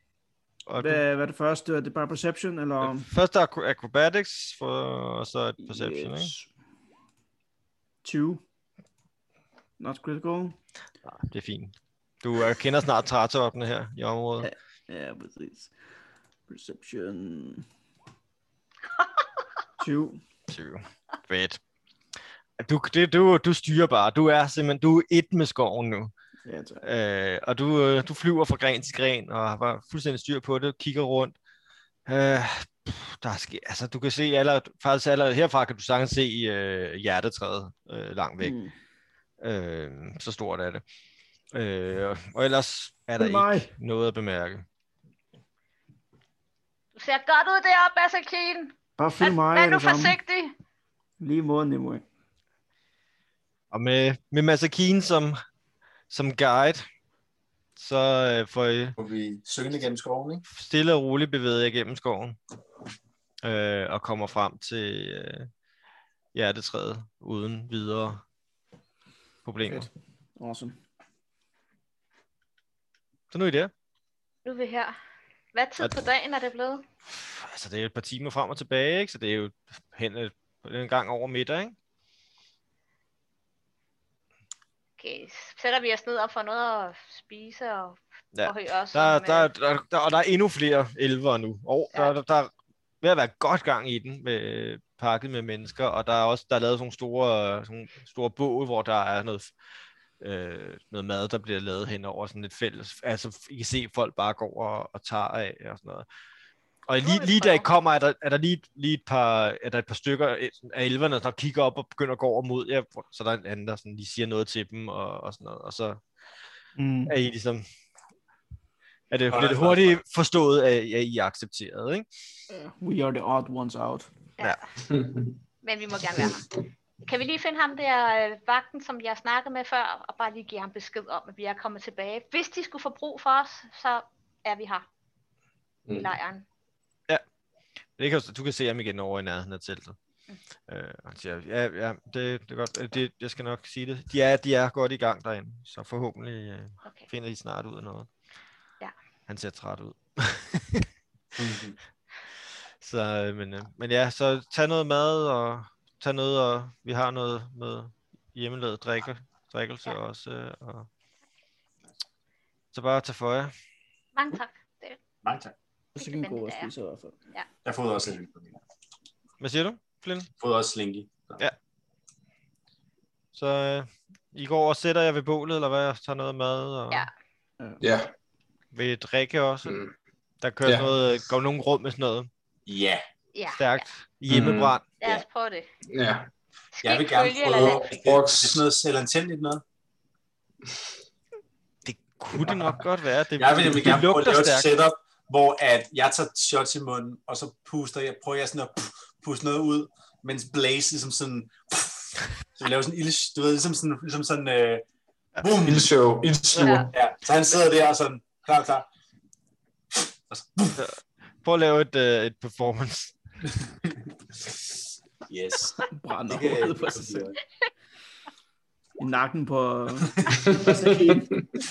Og du, Hvad, hvad er det første? Er det bare perception, eller? først er acro- acrobatics, for, og så et perception, yes. ikke? 20. Not critical. Ja, det er fint. Du uh, kender snart trætoppene her i området. Ja, præcis. Perception. 20. 20. Fedt. Du, det, du, du styrer bare. Du er simpelthen du er et med skoven nu. Ja, tak. Øh, og du, øh, du flyver fra gren til gren og var fuldstændig styr på det, kigger rundt. Øh, pff, der sker, altså, du kan se allerede, faktisk allerede herfra kan du sagtens se øh, hjertetræet øh, langt væk. Mm. Mm. Øh, så stort er det. Øh, og ellers er der Nej. ikke noget at bemærke. Du ser godt ud deroppe, Masakin. Bare følg mig. Vær er nu det samme. forsigtig. Lige i måde, Nimue. Og med, med Masakine som, som guide, så øh, får I Hvor vi syngende gennem skoven, ikke? stille og roligt bevæger jeg gennem skoven øh, og kommer frem til øh, hjertetræet uden videre problemer. Fedt. Awesome. Så nu er I der. Nu er vi her. Hvad tid på dagen er det blevet? Altså, det er jo et par timer frem og tilbage, ikke? så det er jo hen øh, en gang over middag. Ikke? Okay, sætter vi os ned og får noget at spise og Ja, forhøje os. Der, der, der, der, og der er endnu flere elver nu. Og der, øh, der, Ja. der ved at være godt gang i den, med, øh, pakket med mennesker, og der er også der er lavet sådan nogle store, øh, sådan nogle store bål, hvor der er noget, øh, noget mad, der bliver lavet hen over sådan et fælles. Altså, I kan se, at folk bare går og, og tager af og sådan noget. Og Det lyder lige, lidt lige da I sjovt. kommer, er der, er der lige, lige et, par, er der et par stykker af elverne, der kigger op og begynder at gå over mod jer, hvor- så der er en anden, der sådan lige siger noget til dem og, og sådan noget. Og så Mm. er I ligesom... Er det, Nej, bliver det nej, hurtigt forstået, at, at I er accepteret, ikke? We are the odd ones out. Men vi må gerne være her. Kan vi lige finde ham der øh, vagten, som jeg snakkede med før, og bare lige give ham besked om, at vi er kommet tilbage. Hvis de skulle få brug for os, så er vi her i Mm. lejren. Det kan, du kan se ham igen over i nærheden af teltet. Mm. Øh, og han siger, ja, ja det, det er godt. Øh, Det, jeg skal nok sige det. De er, de er godt i gang derinde, så forhåbentlig øh, Okay. finder de snart ud af noget. Ja. Han ser træt ud. Så, øh, men, øh, men ja, så tag noget mad, og tag noget, og vi har noget med hjemmelavet drikke, drikkelse Ja. også. Øh, og... Så bare tag for jer. Mange tak. Det er Nej, tak. Så kan vi gå og spise i hvert fald. Jeg fodrer også Slinky. Hvad siger du, Flynn? Jeg fodrer også Slinky. Så øh, I går og sætter jer ved bålet, eller hvad? Tager noget mad, og Ja. Ja. ved drikke også? Mm. Der kører ja. Ja. noget, øh, går nogen rum med sådan noget Ja. Ja, stærkt hjemmebrand. Mm. lad os prøve det. Ja. Skal Jeg vil ikke gerne følge eller prøve lade- Brox. Det er sådan noget selvantændigt noget. Det kunne det nok godt være. Det, Jeg vil det nemlig gerne prøve at lugter lave et stærkt. setup, hvor at jeg tager shots i munden, og så puster jeg, prøver jeg sådan at pff, puste noget ud, mens Blaze ligesom sådan, pff, så vi laver sådan en ilde, du ved, ligesom sådan, ligesom sådan, øh, boom, Ildshow. Ildsluger. Ja. ja, så han sidder der og sådan, klar, klar, Prøv at lave et, øh, et performance. yes. Brænder Det kan- hovedet på sig selv. I nakken på...